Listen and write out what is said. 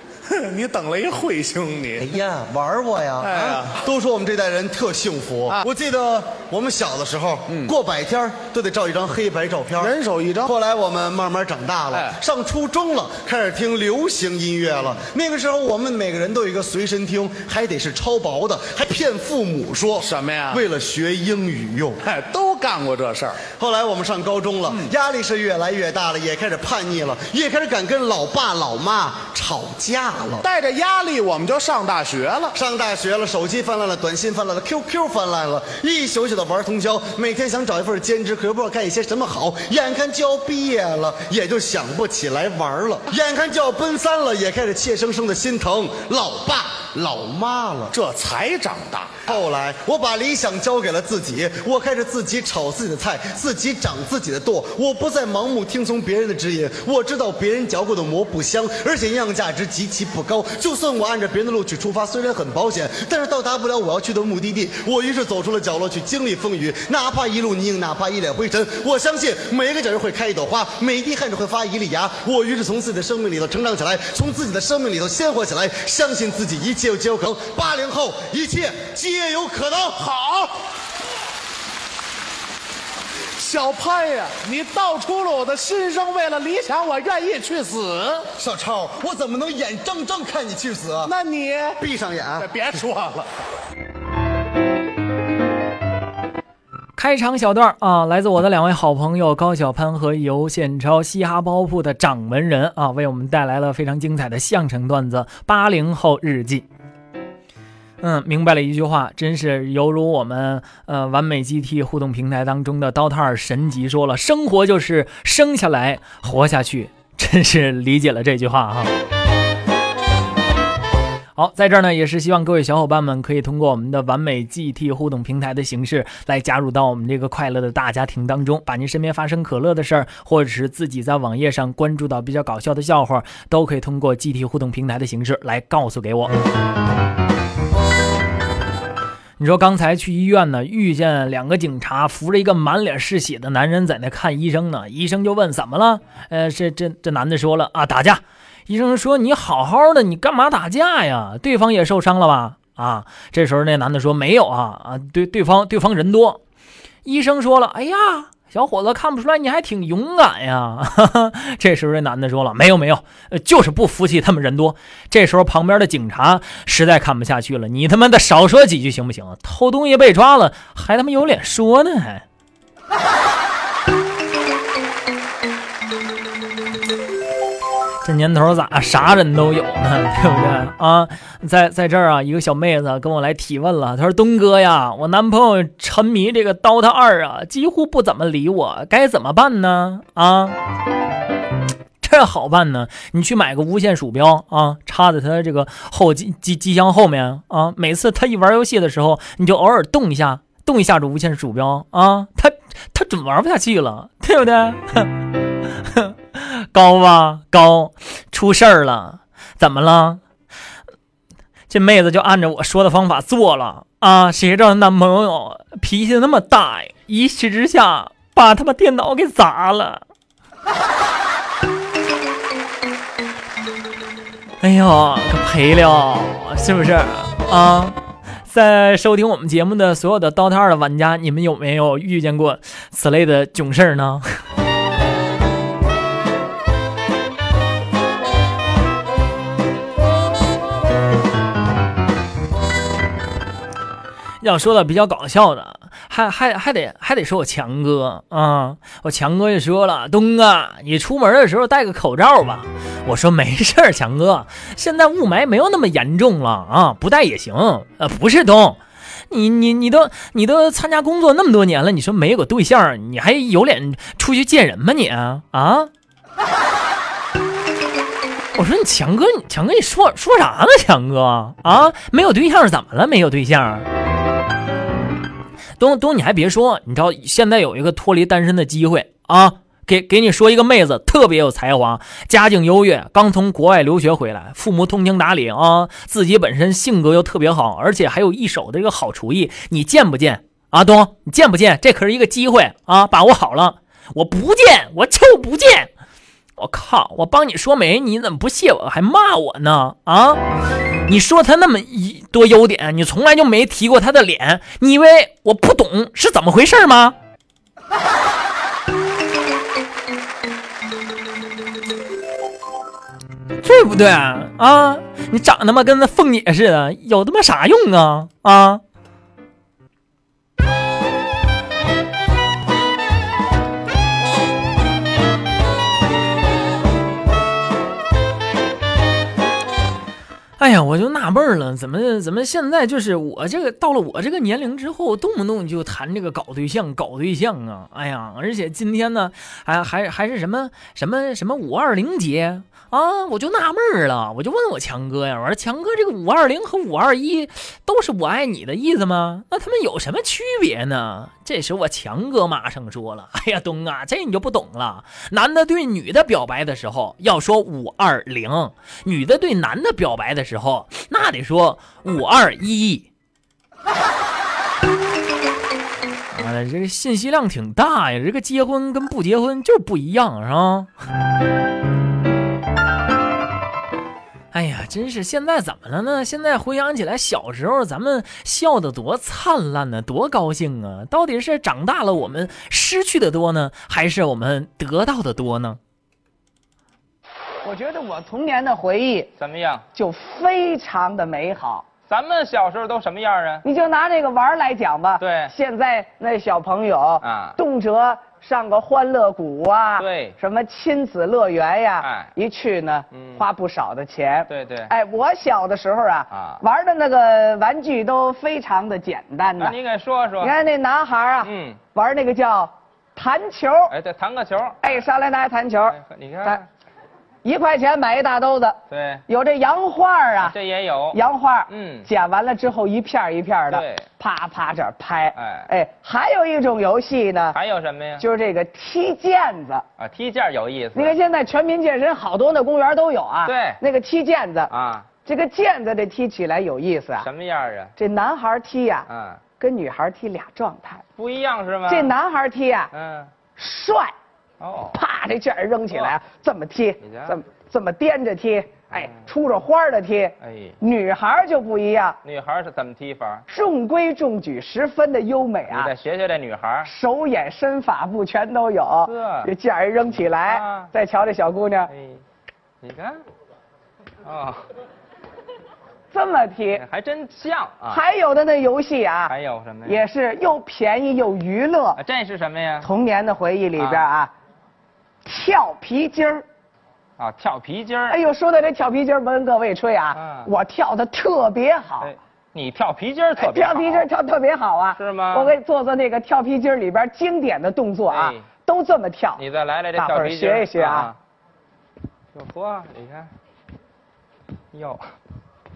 你等了一彗星，哎你呀，玩我呀！哎呀啊啊，都说我们这代人特幸福。我记得我们小的时候，过百天儿都得照一张黑白照片，嗯人手一张后来我们慢慢长大了哎，上初中了，开始听流行音乐了。那个时候，我们每个人都有一个随身听，还得是超薄的，还骗父母说什么呀为了学英语用。哎，嗯都干过这事儿。后来我们上高中了，压力是越来越大了，也开始叛逆了，也开始敢跟老爸老妈吵架了。带着压力，我们就上大学了。上大学了，手机泛滥了，短信泛滥了，QQ 泛滥了，一宿宿的玩通宵，每天想找一份兼职，可又不知道干一些什么好。眼看就要毕业了，也就想不起来玩了；眼看就要奔三了，也开始怯生生的心疼老爸老妈了。这才长大。后来，我把理想交给了自己，我开始自己炒自己的菜，自己长自己的舵。我不再盲目听从别人的指引，我知道别人嚼过的蘑不香，而且营养价值极其不高。就算我按照别人的路去出发，虽然很保险，但是到达不了我要去的目的地。我于是走出了角落，去经历风雨，哪怕一路泥泞，哪怕一脸灰尘，我相信每个角落会开一朵花，每滴汗水会发一粒芽。我于是从自己的生命里头成长起来，从自己的生命里头鲜活起来，相信自己一切皆有可能。八零后，一切皆有可能。好，小潘呀，你道出了我的心声。为了理想，我愿意去死。小超，我怎么能眼睁睁看你去死啊？那你闭上眼，啊别说了，开场小段儿啊，来自我的两位好朋友高晓攀和尤宪超，嘻哈包铺的掌门人啊，为我们带来了非常精彩的相声段子《八零后日记》。嗯，明白了一句话，真是犹如我们呃完美 GT 互动平台当中的刀塔尔神级说了，生活就是生下来活下去，真是理解了这句话哈、好，在这儿呢，也是希望各位小伙伴们可以通过我们的完美 GT 互动平台的形式，来加入到我们这个快乐的大家庭当中，把您身边发生可乐的事儿，或者是自己在网页上关注到比较搞笑的笑话，都可以通过 GT 互动平台的形式来告诉给我。你说刚才去医院呢，遇见两个警察扶着一个满脸是血的男人在那看医生呢，医生就问怎么了？呃，这这这男的说了啊，打架。医生说：“你好好的，你干嘛打架呀？对方也受伤了吧？”啊，这时候那男的说：“没有啊，啊，对，对方对方人多。”医生说了：“哎呀，小伙子，看不出来你还挺勇敢呀。 哈哈”这时候这男的说了：“没有没有，呃，就是不服气他们人多。”这时候旁边的警察实在看不下去了：“你他妈的少说几句行不行？偷东西被抓了，还他妈有脸说呢还？”这年头咋啥人都有呢，对不对啊？在在这儿啊，一个小妹子跟我来提问了，她说：“东哥呀，我男朋友沉迷这个 DOTA 二啊，几乎不怎么理我，该怎么办呢？”啊，这好办呢，你去买个无线鼠标啊，插在他这个后机机机箱后面啊，每次他一玩游戏的时候，你就偶尔动一下，动一下这无线鼠标啊，他他准玩不下去了，对不对？ 高吧，高，出事儿了，怎么了？这妹子就按照我说的方法做了啊！谁知道她男朋友脾气那么大呀，一气之下把他妈电脑给砸了。 哎呦，可赔了，是不是啊？在收听我们节目的所有的《DOTA 二》的玩家，你们有没有遇见过此类的囧事儿呢？要说到比较搞笑的，还还还得还得说我强哥啊，我强哥就说了，东哥，你出门的时候戴个口罩吧。我说没事儿，强哥，现在雾霾没有那么严重了啊，不戴也行。呃，不是东，你你你都你都参加工作那么多年了，你说没有个对象，你还有脸出去见人吗你啊？我说你强哥，你强哥你说说啥呢？强哥啊，没有对象怎么了？没有对象？东东，你还别说，你知道现在有一个脱离单身的机会啊！给给你说一个妹子，特别有才华，家境优越，刚从国外留学回来，父母通情达理啊，自己本身性格又特别好，而且还有一手的这个好厨艺，你见不见啊？东，你见不见？这可是一个机会啊，把握好了！我不见，我就不见。我靠！我帮你说媒，你怎么不谢我，还骂我呢？啊！你说他那么一多优点，你从来就没提过他的脸，你以为我不懂是怎么回事吗？对不对啊？你长他妈跟那凤姐似的，有他妈啥用啊啊！哎呀，我就纳闷儿了，怎么怎么现在就是我这个到了我这个年龄之后，动不动就谈这个搞对象，搞对象啊！哎呀，而且今天呢，还还还是什么什么什么五二零节啊，我就纳闷儿了，我就问我强哥呀，我说强哥，这个五二零和五二一都是我爱你的意思吗？那他们有什么区别呢？这时我强哥马上说了， 哎呀，东啊，这你就不懂了，男的对女的表白的时候要说五二零，女的对男的表白的时候，那得说五二一。 完了，哎这个信息量挺大呀，这个结婚跟不结婚就是不一样，是吧？哎呀，真是现在怎么了呢？现在回想起来，小时候咱们笑得多灿烂呢、多高兴啊！到底是长大了我们失去的多呢，还是我们得到的多呢？我觉得我童年的回忆怎么样？就非常的美好。咱们小时候都什么样啊？你就拿这个玩儿来讲吧，对现在那小朋友啊动辄上个欢乐谷啊，对什么亲子乐园呀、哎一去呢、嗯花不少的钱，对对哎，我小的时候啊，啊玩的那个玩具都非常的简单那的，啊你给说说你。看那男孩啊，嗯玩那个叫弹球，哎，对，弹个球。哎，上来拿弹球，哎，你看弹，一块钱买一大兜子，对，有这洋画儿啊，这也有。洋画，嗯嗯，剪完了之后一片儿一片儿的对，啪啪这儿拍，哎哎哎，还有一种游戏呢，还有什么呀？就是这个踢毽子。啊，踢毽儿有意思。你看现在全民健身，好多那公园都有啊。对那个踢毽子，啊，这个毽子这踢起来有意思啊什。么样啊？这男孩踢呀，啊，跟女孩踢俩状态。不一样是吗？这男孩踢呀，嗯，帅，哦，啪这毽儿扔起来啊，这么踢你瞧，嗯这么这么颠着踢，哎，出着花儿的踢。哎，女孩就不一样。女孩是怎么踢法？中规中矩，十分的优美你啊再，学学这女孩儿。手眼身法步全都有是。这毽儿一扔起来，啊再瞧这小姑娘哎，你看，哦，这么踢，还真像啊。还有的那游戏啊，还有什哎么呀？也是又便宜又娱乐啊，。这是什么呀？童年的回忆里边啊，跳皮筋儿，啊，跳皮筋儿。哎呦，说到这跳皮筋儿，不跟各位吹啊啊，我跳的特别好。哎哎，你跳皮筋儿特别跳好。皮筋儿跳特别好啊，是吗我给你做做那个跳皮筋儿里边经典的动作啊哎，都这么跳。你再来来这大伙跳儿皮筋儿学一学啊。哟呵，你看，哟，